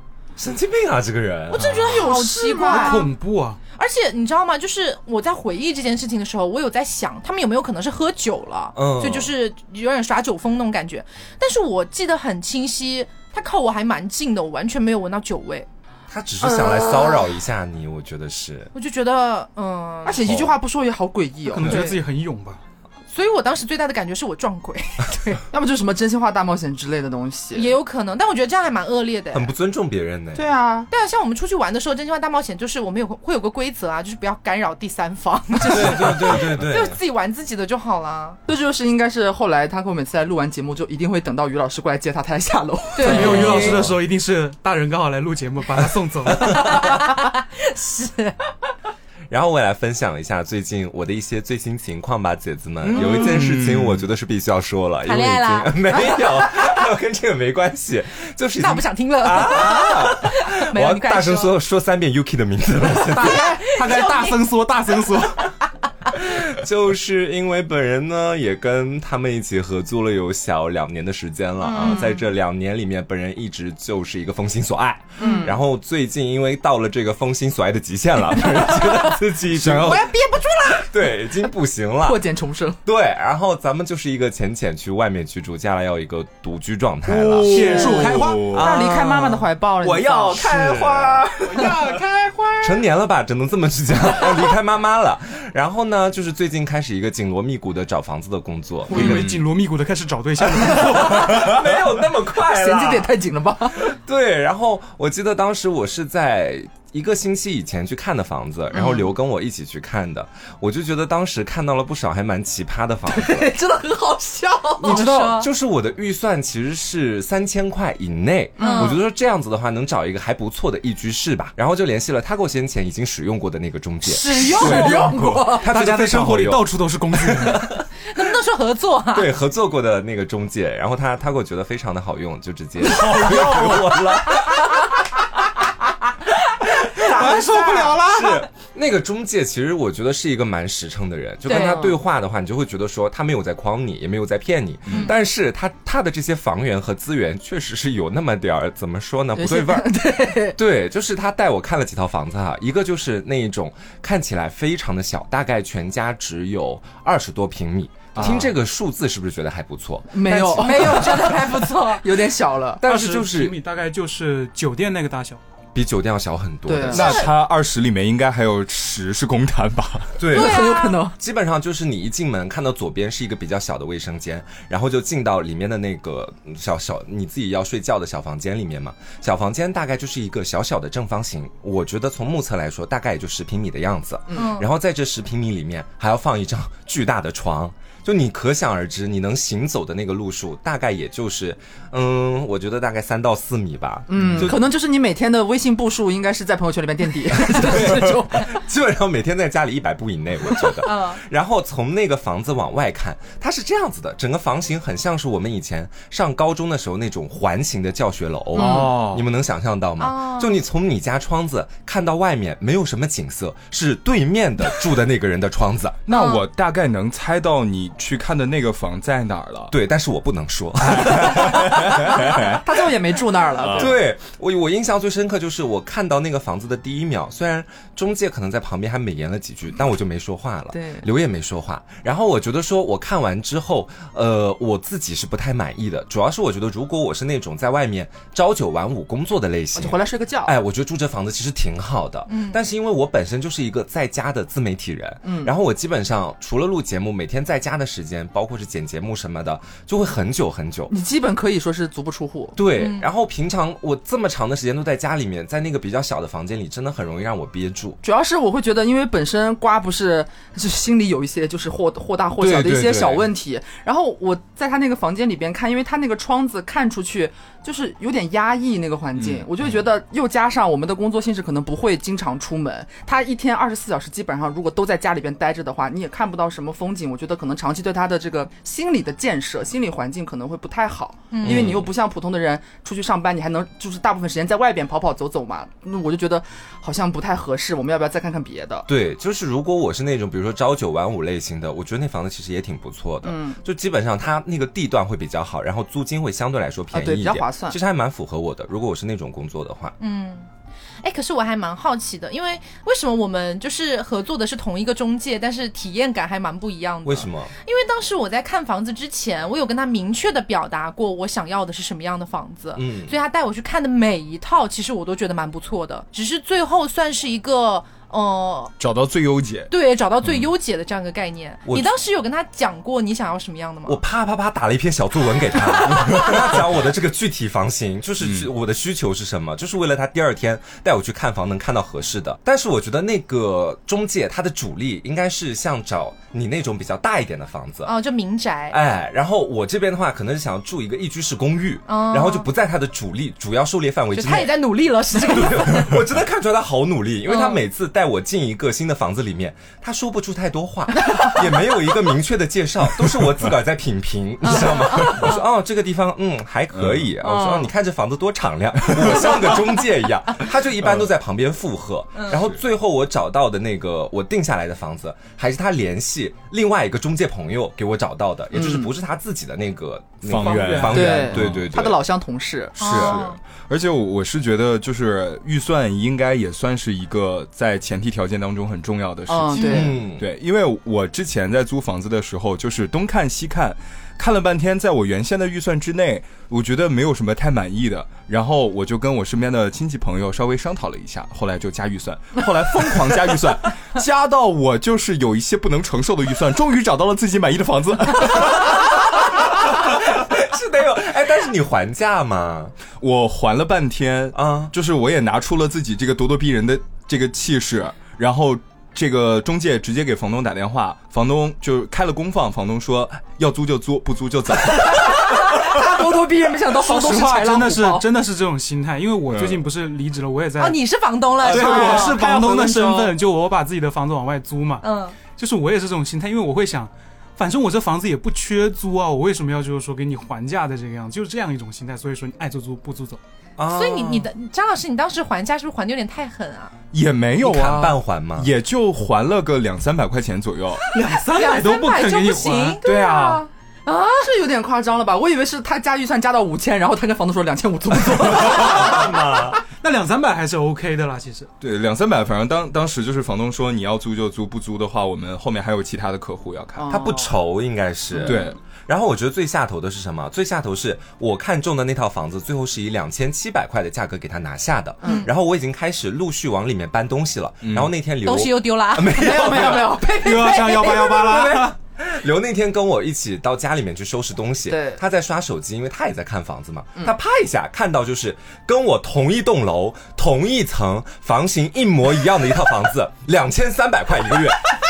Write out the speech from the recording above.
神经病啊，这个人！我这觉得好奇怪，恐怖啊！而且你知道吗？就是我在回忆这件事情的时候，我有在想，他们有没有可能是喝酒了，嗯所以就是有点耍酒疯那种感觉。但是我记得很清晰，他靠我还蛮近的，我完全没有闻到酒味，他只是想来呃骚扰一下你，我觉得是。我就觉得，嗯而，且一句话不说也好诡异可哦，能觉得自己很勇吧。所以我当时最大的感觉是我撞鬼， 要么就是什么真心话大冒险之类的东西。也有可能，但我觉得这样还蛮恶劣的。很不尊重别人呢、对啊，对啊，像我们出去玩的时候，真心话大冒险就是我们有个会有个规则啊，就是不要干扰第三方，对对就对对对是，自己玩自己的就好啦。这就是应该是后来他跟我每次来录完节目，就一定会等到于老师过来接他，他才下楼。 对，没有于老师的时候，一定是大人刚好来录节目，把他送走。然后我也来分享一下最近我的一些最新情况吧，姐子们。有一件事情，我觉得是必须要说了，嗯因谈为已恋爱啦经没有，跟这个 没关系，就是已那我经不 想听啊了，我 没有要你快大声说说三遍 Yuki 的名字 了。现在他在大声说，大声说，就是因为本人呢，也跟他们一起合作了有小两年的时间了啊，嗯在这两年里面，本人一直就是一个风心所爱，嗯，然后最近因为到了这个风心所爱的极限 了，本人觉得自己已经想要我要憋不住了。 对已经不行了，破茧重生，对，然后咱们就是一个浅浅去外面居住，将来要一个独居状态了。铁树开花。哦那离开妈妈的怀抱了。你知道吗开花，我要开花。成年了吧，只能这么去讲，要离开妈妈了。然后呢，就是最近开始一个紧锣密鼓的找房子的工作，我以为紧锣密鼓的开始找对象了，没有那么快衔接的也太紧了吧？ 对，然后我记得当时我是在一个星期以前去看的房子，然后刘跟我一起去看的，我就觉得当时看到了不少还蛮奇葩的房子。真的很好笑。你知怎么说道，就是我的预算其实是三千块以内，我觉得说这样子的话能找一个还不错的一居室吧。然后就联系了他给我先前已经使用过的那个中介，使用用过，他大觉得家在非常生好活里用到处都是工具人。能不能说合作 啊？对合作过的那个中介，然后他他给我觉得非常的好用，就直 接好啊用给我了。我受不了了。 是那个中介，其实我觉得是一个蛮实诚的人，就跟对他对话的话，你就会觉得说他没有在诓你，也没有在骗你，嗯但是他他的这些房源和资源确实是有那么点儿怎么说呢，不对味儿。 对就是他带我看了几套房子哈，一个就是那一种看起来非常的小，大概全家只有二十多平米。听这个数字是不是觉得还不错？没有但其没有，真的还不 错，有点小了。但是就20是平米大概就是酒店那个大小，比酒店要小很多对的啊。那它二十里面应该还有十是公摊吧？对那很有可能，基本上就是你一进门看到左边是一个比较小的卫生间，然后就进到里面的那个嗯小小你自己要睡觉的小房间里面嘛。小房间大概就是一个小小的正方形，我觉得从目测来说大概也就十平米的样子。嗯，然后在这十平米里面还要放一张 巨大的床，就你可想而知，你能行走的那个路数大概也就是，嗯，我觉得大概三到四米吧。嗯，就可能就是你每天的微信步数应该是在朋友圈里面垫底， 就是这种基本上每天在家里一百步以内，我觉得。然后从那个房子往外看，它是这样子的，整个房型很像是我们以前上高中的时候那种环形的教学楼。哦你们能想象到吗？就你从你家窗子看到外面，没有什么景色，是对面的住的那个人的窗子。那我大概能猜到你去看的那个房在哪儿了。对，但是我不能说。他最后也没住那儿了。对我，我印象最深刻就是我看到那个房子的第一秒，虽然中介可能在旁边还美言了几句，但我就没说话了，对刘也没说话。然后我觉得说，我看完之后，呃，我自己是不太满意的，主要是我觉得如果我是那种在外面朝九晚五工作的类型就。回来睡个觉。哎，我觉得住这房子其实挺好的，嗯，但是因为我本身就是一个在家的自媒体人，嗯，然后我基本上除了录节目，每天在家的时间，包括是剪节目什么的，就会很久很久，你基本可以说是足不出户。对，然后平常我这么长的时间都在家里面，在那个比较小的房间里，真的很容易让我憋住。主要是我会觉得，因为本身瓜不是就心里有一些就是或或大或小的对对一些小对问题，然后我在他那个房间里边看，因为他那个窗子看出去就是有点压抑那个环境，嗯我就会觉得又加上我们的工作性质可能不会经常出门，他一天二十四小时基本上如果都在家里边待着的话，你也看不到什么风景，我觉得可能长期对他的这个心理的建设、心理环境可能会不太好，因为你又不像普通的人出去上班，你还能就是大部分时间在外边跑跑走走嘛，嗯那我就觉得好像不太合适，我们要不要再看看别的？对，就是如果我是那种比如说朝九晚五类型的，我觉得那房子其实也挺不错的。嗯，就基本上它那个地段会比较好，然后租金会相对来说便宜一对点，比较划算其实还蛮符合我的。如果我是那种工作的话，哎，可是我还蛮好奇的，因为为什么我们就是合作的是同一个中介，但是体验感还蛮不一样的？为什？么？因为当时我在看房子之前，我有跟他明确的表达过我想要的是什么样的房子，嗯所以他带我去看的每一套，其实我都觉得蛮不错的，只是最后算是一个呃，找到最优解。对，找到最优解的这样一个概念。嗯我你当时有跟他讲过你想要什么样的吗？我啪啪啪打了一篇小作文给他，跟他讲我的这个具体房型，嗯就是我的需求是什么，就是为了他第二天带我去看房能看到合适的。但是我觉得那个中介他的主力应该是像找你那种比较大一点的房子。哦，就民宅，哎，然后我这边的话，可能是想要住一个一居室公寓，哦然后就不在他的主力主要狩猎范围就之他内也。在努力了，是 这个意思。对，我真的看出来他好努力，因为他嗯每次带我进一个新的房子里面，他说不出太多话， 也没有一个明确的介绍，都是我自个儿在品评，你知道吗？我说哦，这个地方嗯还可以，啊我说哦你看这房子多敞亮，我像个中介一样，他就一般都在旁边附和。然后最后我找到的那个我定下来的房子，还是他联系另外一个中介朋友给我找到的，也就是不是他自己的那个那个房源房源，对对对，他的老乡同事，是哦，而且我我是觉得，就是预算应该也算是一个在前提条件当中很重要的事情。嗯，对，嗯。对，因为我之前在租房子的时候，就是东看西看，看了半天，在我原先的预算之内，我觉得没有什么太满意的，然后我就跟我身边的亲戚朋友稍微商讨了一下，后来就加预算，后来疯狂加预算，加到我就是有一些不能承受的预算，终于找到了自己满意的房子。 是得有哎，但是你还价嘛？我还了半天啊就是我也拿出了自己这个咄咄逼人的这个气势，然后这个中介直接给房东打电话，房东就开了公放，房东说哎要租就租，不租 就走。他咄咄逼人，没想到房说东实是豺话真狼的虎是豹。真的是这种心态，因为我最近不是离职了，我也在哎哦，你是房东啊了， 对，是吧我是房东的身他要份，就我把自己的房子往外租嘛，嗯，就是我也是这种心态，因为我会想，反正我这房子也不缺租啊，我为什么要就是说给你还价的这个样子，就是这样一种心态，所以说你爱租租不租走，啊，所以你你的张老师，你当时还价是不是还的有点太狠啊？也没有你砍半啊，还吗？也就还了个两三百块钱左右。两三两百都三不百肯就给你不行还，，对啊，啊，这有点夸张了吧？我以为是他加预算加到五千，然后他跟房东说两千五租不租？那两三百还是 OK 的啦，其实。对，两三百，反正当当时就是房东说你要租就租，不租的话，我们后面还有其他的客户要看。哦他不愁，应该是对。然后我觉得最下头的是什么？最下头是我看中的那套房子，最后是以两千七百块的价格给他拿下的。嗯然后我已经开始陆续往里面搬东西了。然后那天刘东西又丢了啊， 没有没 有没有，呸又要上幺八幺八啦，刘那天跟我一起到家里面去收拾东西，对他在刷手机，因为他也在看房子嘛。嗯他啪一下看到就是跟我同一栋楼、同一层、房型一模一样的一套房子，两千三百块一个月，